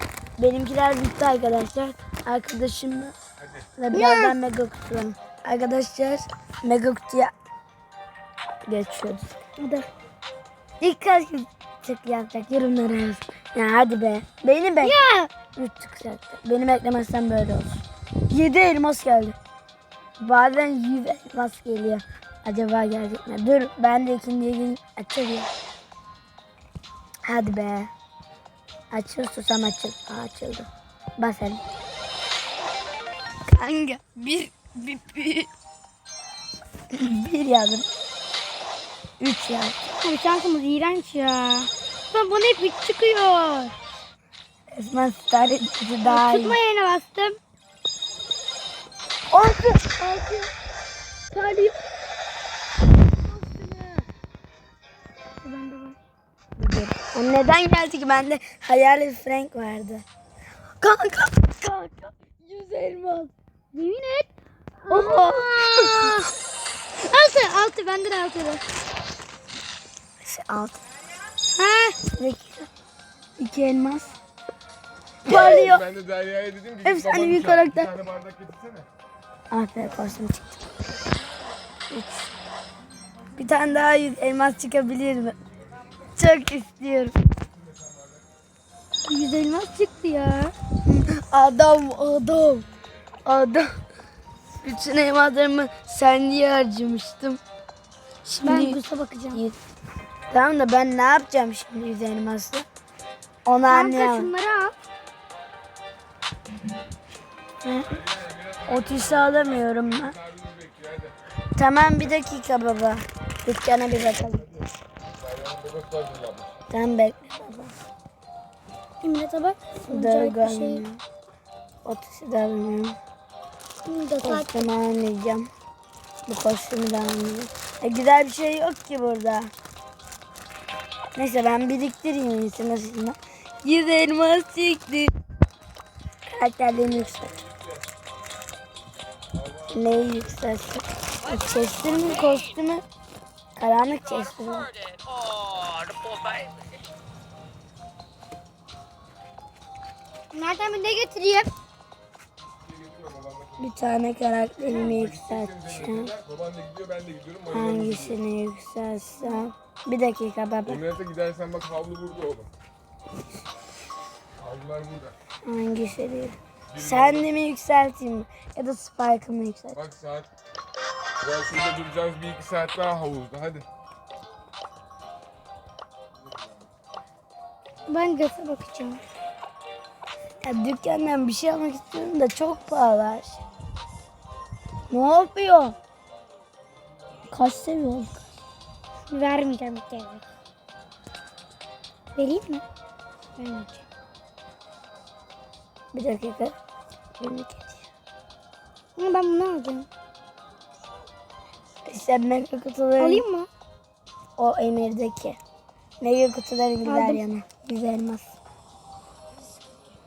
Benimkiler bitti arkadaşlar. Arkadaşımla da birazdan mega kutularım. Arkadaşlar mega kutuya geçiyoruz. Hadi. İlk kaç tık yapacak yorumlara yaz. Ya hadi be. Beni bekle. Ya. Üç çıkacaktı. Beni beklemezsen böyle olur. 7 elmas geldi. Bazen 100 elmas geliyor. Acaba gelecek mi? Dur ben de ikinci gün açayım. Hadi be. Açıl susam açıl. Aa, açıldı. Bas hadi. Kanka bir bir bir. bir yazdım. Üç yazdım. Bu şansımız iğrenç ya. Ben bana hep üç çıkıyor. Esma Star edisi daha iyi. Tutma yerine bastım. Altı. Altı. O neden geldi ki? Bende hayali Frank vardı. Kanka. Kanka. Yüz elmas. Yemin et. Oha. Altı, altı. Bende de altı var. Altı. Ha. Dakika. İki elmas. Parlıyor. Ben de Derya'ya dedim ki Efsane babam bir karakter. Bir tane bardak getirsene. Ah be kostüm çıktı. Üç. Bir tane daha yüz elmas çıkabilir mi? Çok istiyorum. Yüz elmas çıktı ya. Adam adam. Adam. Bütün elmaslarımı sen diye harcamıştım. Şimdi Ben Gus'a bakacağım. Tamam da ben ne yapacağım şimdi yüz elması? Onu Kanka anlayamam. şunları al. Otisi alamıyorum ben. Tamam bir dakika baba. Dükkana bir bakalım. Tamam bekle baba. İmlete bak. Dur şey. görmüyorum. Otisi de alamıyorum. İmlete bak. Kostümü almayacağım. Bu kostümü de almayacağım. E, güzel bir şey yok ki burada. Neyse ben biriktireyim iyisi nasıl Yüz elmas çıktı. Karakterlerimi yükselt. Neyi yükseltsin? E, Chester'ın kostümü karanlık Chester. Nereden bir ne getireyim? Bir tane karakterimi yükselteceğim. Hangisini yükseltsem? Bir dakika baba. Emirat'a gidersen bak havlu burada oğlum. Havlular burada. Hangisini? Sen de mi yükselteyim ya da Spike'ımı yükselt? Bak saat. Biraz şurada duracağız bir iki saat daha havuzda hadi. Ben göze bakacağım. Ya dükkandan bir şey almak istiyorum da çok pahalı her şey. Ne yapıyor? Kaç seviye olduk? Vermeyeceğim bir kere. Vereyim mi? Vermeyeceğim. Bir dakika. Yemek yiyeceğim. Ama ben bunu alacağım. Sen mega kutuları... Alayım mı? O emirdeki. Mega kutuların güzel Aldım. yanı. Güzel elmas.